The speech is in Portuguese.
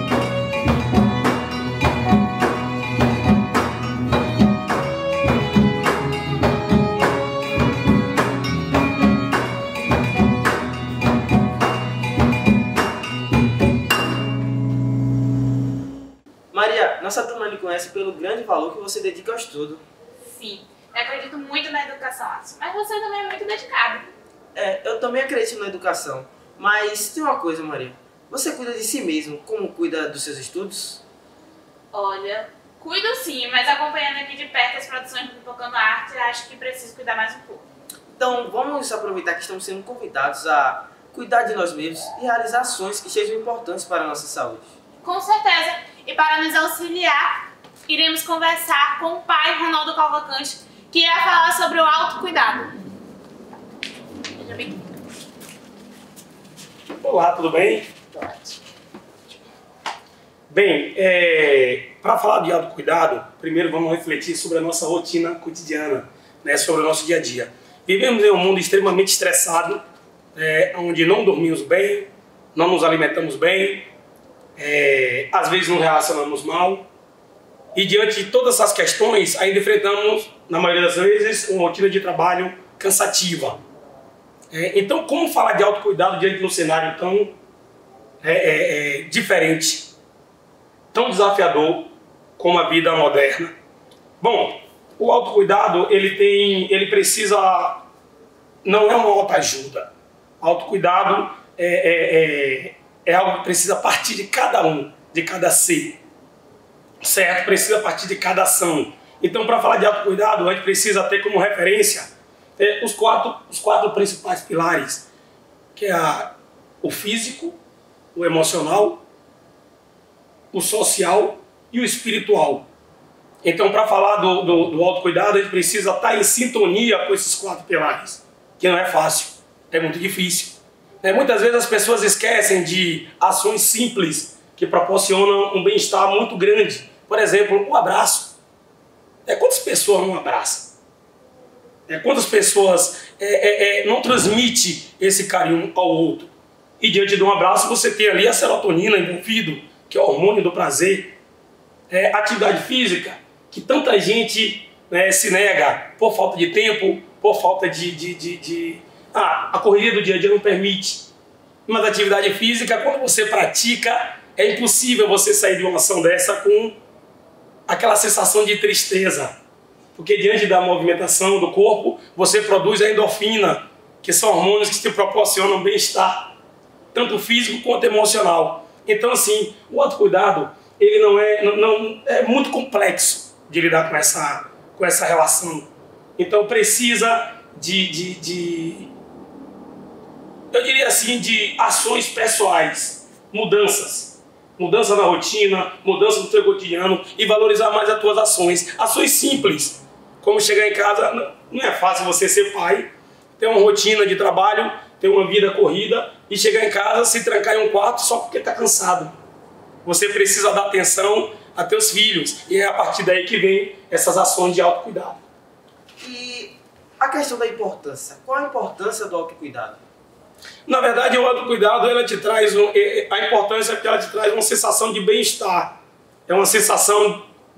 pelo grande valor que você dedica ao estudo. Sim, eu acredito muito na educação, mas você também é muito dedicado. É, eu também acredito na educação. Mas tem uma coisa, Maria. Você cuida de si mesmo como cuida dos seus estudos? Olha, cuido sim, mas acompanhando aqui de perto as produções do Pipocando Arte, acho que preciso cuidar mais um pouco. Então, vamos aproveitar que estamos sendo convidados a cuidar de nós mesmos e realizar ações que sejam importantes para a nossa saúde. Com certeza. E para nos auxiliar, iremos conversar com o pai Ronaldo Cavalcante, que irá falar sobre o autocuidado. Olá, tudo bem? Bem, para falar de autocuidado, primeiro vamos refletir sobre a nossa rotina cotidiana, né, sobre o nosso dia a dia. Vivemos em um mundo extremamente estressado, é, onde não dormimos bem, não nos alimentamos bem, é, às vezes nos relacionamos mal. E diante de todas essas questões, ainda enfrentamos, na maioria das vezes, uma rotina de trabalho cansativa. É, então, como falar de autocuidado diante de um cenário tão é, é, é, diferente? tão desafiador como a vida moderna? Bom, o autocuidado, ele tem, ele precisa, não é uma autoajuda. Autocuidado é, é, é, é algo que precisa partir de cada um, de cada ser, certo? Precisa partir de cada ação. Então, para falar de autocuidado, a gente precisa ter como referência é, os, quatro, os quatro principais pilares, que é a, o físico, o emocional, o social e o espiritual. Então, para falar do, do, do autocuidado, a gente precisa estar em sintonia com esses quatro pilares, que não é fácil, é muito difícil. Né? Muitas vezes as pessoas esquecem de ações simples que proporcionam um bem-estar muito grande. Por exemplo, um abraço. É, quantas pessoas não abraçam? É, quantas pessoas é, é, é, não transmite esse carinho ao outro? E diante de um abraço você tem ali a serotonina envolvido, que é o hormônio do prazer. É, atividade física, que tanta gente né, se nega por falta de tempo, por falta de, de, de, de... Ah, a correria do dia a dia não permite. Mas atividade física, quando você pratica, é impossível você sair de uma ação dessa com aquela sensação de tristeza. Porque diante da movimentação do corpo, você produz a endorfina, que são hormônios que te proporcionam bem-estar, tanto físico quanto emocional. Então, assim, o autocuidado, ele não é, não, não, é muito complexo de lidar com essa, com essa relação. Então, precisa de, de, de eu diria assim, de ações pessoais, mudanças. Mudança na rotina, mudança no teu cotidiano e valorizar mais as tuas ações. Ações simples, como chegar em casa, não é fácil você ser pai, ter uma rotina de trabalho, ter uma vida corrida e chegar em casa, se trancar em um quarto só porque está cansado. Você precisa dar atenção a teus filhos e é a partir daí que vem essas ações de autocuidado. E a questão da importância. Qual a importância do autocuidado? Na verdade, o autocuidado ela te traz um, a importância é que ela te traz uma sensação de bem-estar. É uma sensação